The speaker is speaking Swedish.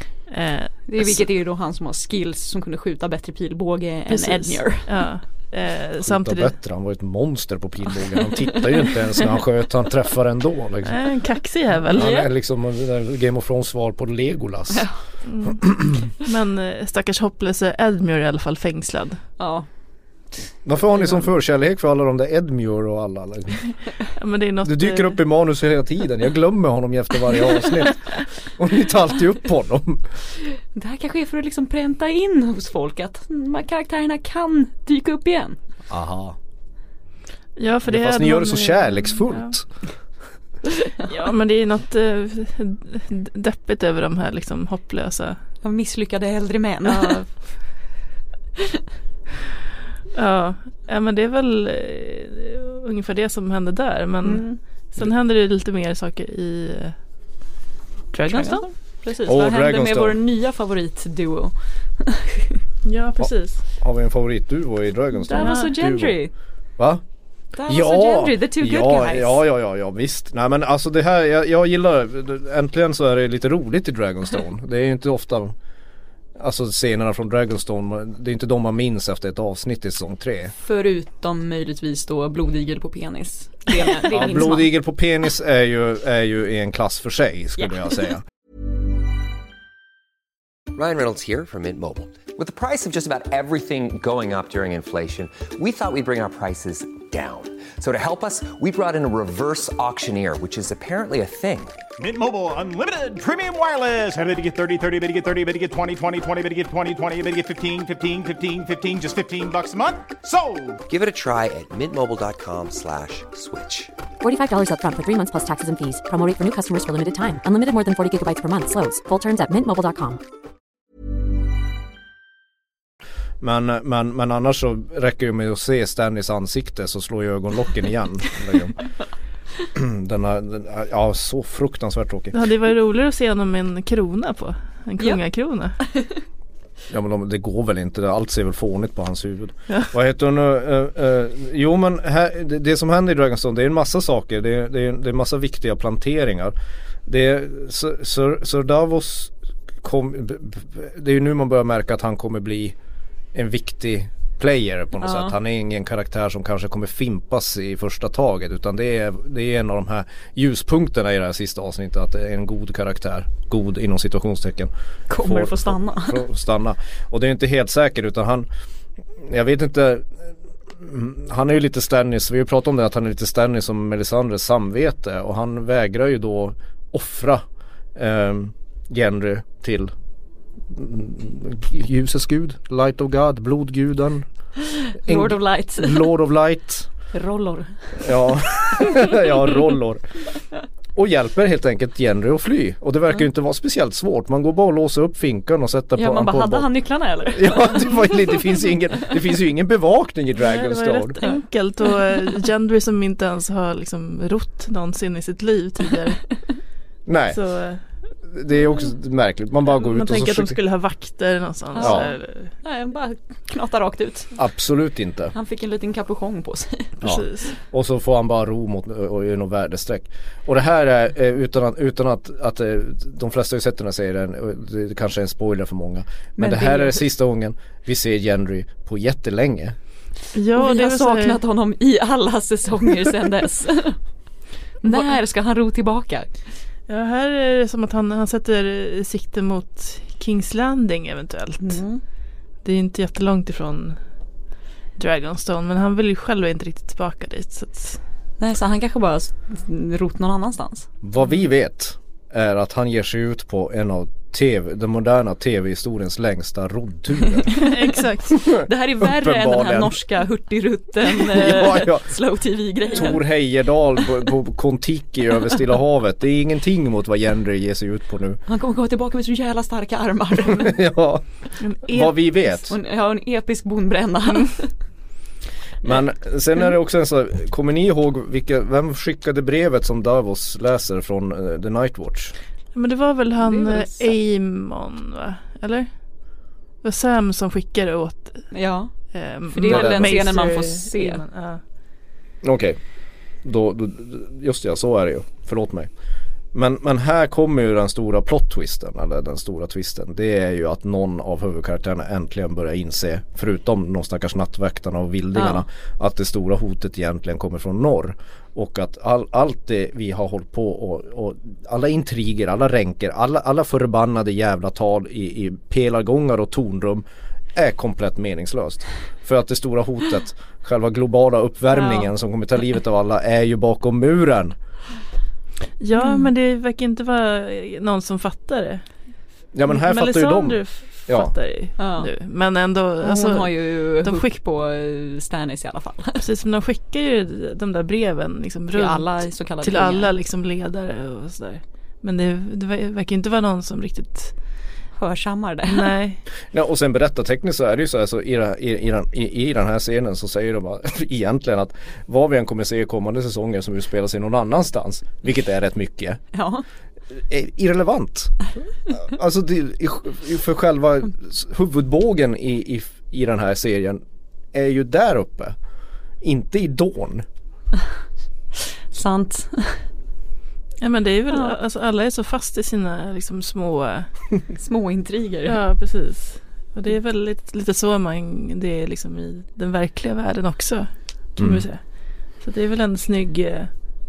Eh, Det är, vilket är ju då han som har skills som kunde skjuta bättre pilbåge precis. än Edmure. Ja. Eh, Samtidigt... samtidigt, bättre, han var ett monster på pilbågen. Han tittar ju inte ens när han sköt, han träffar ändå. Liksom. eh, en kaxig jävel. Han är liksom eh, Game of Thrones svar på Legolas. Mm. Men eh, stackars hopplöse Edmure är i alla fall fängslad. Ja. Varför har ni som förkärlek för alla de där Edmure och alla? Liksom? Ja, men det är något, Det dyker eh, upp i manus hela tiden. Jag glömmer honom efter varje avsnitt. Och ni tar alltid upp honom. Det här kanske är för att liksom pränta in hos folk att de här karaktärerna kan dyka upp igen. Aha. Ja, för det Fast är ni gör någon- det så kärleksfullt. Ja, ja men det är något eh, d- deppigt över de här liksom hopplösa. Av misslyckade äldre män. Ja. ja, ja, men det är väl eh, ungefär det som hände där. Men Mm. sen händer det lite mer saker i eh, Dragonstone. Precis, Åh, vad händer med Dragonstone. vår nya favoritduo? Ja, precis. Har vi en favoritduo i Dragonstone? Davos och Gendry. Va? Davos och Gendry, the two good ja, guys. ja, ja, ja, ja, visst. Nej men alltså det här, jag, jag gillar, äntligen så är det lite roligt i Dragonstone. det är ju inte ofta, alltså scenerna från Dragonstone, det är inte de man minns efter ett avsnitt i säsong tre. Förutom möjligtvis då blodigel på penis. Det, är- det Ja, minns man. blodigel på penis är ju, är ju i en klass för sig skulle jag säga. Ryan Reynolds here from Mint Mobile. With the price of just about everything going up during inflation, we thought we'd bring our prices down. So to help us, we brought in a reverse auctioneer, which is apparently a thing. Mint Mobile unlimited premium wireless. Ready to get 30, 30, bit to get 30, bit to get 20, 20, 20, bit to get 20, 20, bit to get 15, 15, 15, 15 just 15 bucks a month. So, Give it a try at mintmobile.com slash switch. $45 up front for three months plus taxes and fees. Promo rate for new customers for limited time. Unlimited more than 40 gigabytes per month. Slows. Full terms at mintmobile.com. Men, men, men annars så räcker ju med att se Stanleys ansikte så slår ju ögonlocken igen. Liksom. den här, den, ja så fruktansvärt tråkig. Det hade ju varit roligare att se honom med en krona på. En Ja. kungakrona. Ja men de, det går väl inte, allt ser väl fånigt på hans huvud. Vad heter hon nu? Eh, eh, jo men här, det, det som händer i Dragonstone det är en massa saker, det, är- det, är- det är en massa viktiga planteringar. Det är, Sir- Sir, Sir Davos kom, b- b- det är ju nu man börjar märka att han kommer bli en viktig player på något Ja. sätt. Han är ingen karaktär som kanske kommer fimpas i första taget utan det är, det är en av de här ljuspunkterna i det här sista avsnittet att det är en god karaktär, god inom situationstecken Kommer få stanna. får- får stanna. Och det är inte helt säkert utan han, jag vet inte, mm, han är ju lite Stannis, vi har ju pratat om det att han är lite Stannis som Melisandres samvete och han vägrar ju då offra eh, Gendry till mm, ljusets gud, light of god, blodguden. Lord of Light. Lord of light. Rollor. Ja, ja rollor. Och hjälper helt enkelt Jenry att fly. Och det verkar ju inte vara speciellt svårt. Man går bara och låser upp finkan och sätter Ja på man på bara, en hade box. han nycklarna eller? Ja, det, var, ju lite- det, finns ju ingen, det finns ju ingen bevakning i Nej, det var ju Dragonstone. rätt enkelt och eh, Gendry som inte ens har liksom rott någonsin i sitt liv tidigare. Nej, Så eh, det är också märkligt. Man bara går man ut och så tänker att de försöker... skulle ha vakter någonstans. Ja. Eller, Nej, han bara knatar rakt ut. Absolut inte. Han fick en liten kapuschong på sig. Ja. Och så får han bara ro mot och gör något värdestreck. Och det här är eh, utan att, utan att, att eh, de flesta har ju sett den här serien, och det kanske är en spoiler för många. Men, Men det det här är- är sista gången vi ser Gendry på jättelänge. Ja, och vi det har var så här- saknat honom i alla säsonger sedan dess. När ska han ro tillbaka? Ja, här är det som att han, han sätter eh, sikte mot Kings Landing eventuellt. Mm. Det är inte jättelångt ifrån Dragonstone men han vill ju själv inte riktigt tillbaka dit. Så att... Nej, så han kanske bara s- rot någon annanstans. Vad Mm. vi vet är att han ger sig ut på en av TV, den moderna tv-historiens längsta roddturer. Exakt. Det här är värre än den här Uppenbarligen. norska hurtigrutten eh, Ja, ja. slow tv-grejen. Tor Heyerdahl på- på Kontiki över Stilla havet. Det är ingenting mot vad Jendre ger sig ut på nu. Han kommer komma tillbaka med så jävla starka armar. ja, vad vi Mm. vet. Och en, ja, en episk bonbränna. Men sen är det också en sån här, kommer ni ihåg vilka, vem skickade brevet som Davos läser från eh, The Night Watch? Men det var väl han Det är väl eh, Amon va? Eller? Det var Sam som skickade åt Ja, eh, för det är Ma- den scenen man Maester får se. Amon, ja. Okej, då, då, just ja så är det ju, förlåt mig. Men, men här kommer ju den stora plot-twisten, eller den stora twisten. Det är ju att någon av huvudkaraktärerna äntligen börjar inse, förutom de stackars nattväktarna och vildingarna, att det stora hotet egentligen kommer från norr. Och att all, allt det vi har hållit på och, och alla intriger, alla ränker, alla, alla förbannade jävla tal i, i pelargångar och tornrum är komplett meningslöst. För att det stora hotet, själva globala uppvärmningen Ja. som kommer ta livet av alla är ju bakom muren. Ja Mm. men det verkar inte vara eh, någon som fattar det. Ja men här fattar ju Mm, Melisandre de. f- Ja. fattar ju Ja. nu. Men ändå. alltså, Hon har ju de de skick- skick på eh, Stannis i alla fall. Precis men de skickar ju de där breven liksom Till runt. alla så kallade Till kungar. alla liksom ledare och sådär. Men det, det ver- verkar ju inte vara någon som riktigt Hörsammar det. Mm. Nej. Ja, och sen berättartekniskt så är det ju så här så i, det- i, i, den- i, i den här scenen så säger de att- egentligen att vad vi än kommer se i kommande säsonger som utspelar sig någon annanstans, vilket är rätt mycket, Ja. är irrelevant. Alltså det, i- för själva huvudbågen i, i, i den här serien är ju där uppe, inte i Dawn. Sant. Ja men det är väl, alltså alla är så fast i sina liksom små Små intriger. Ja precis. Och det är väl lite, lite så man, det är liksom i den verkliga världen också. Kan man Mm. väl säga. Så det är väl en snygg eh,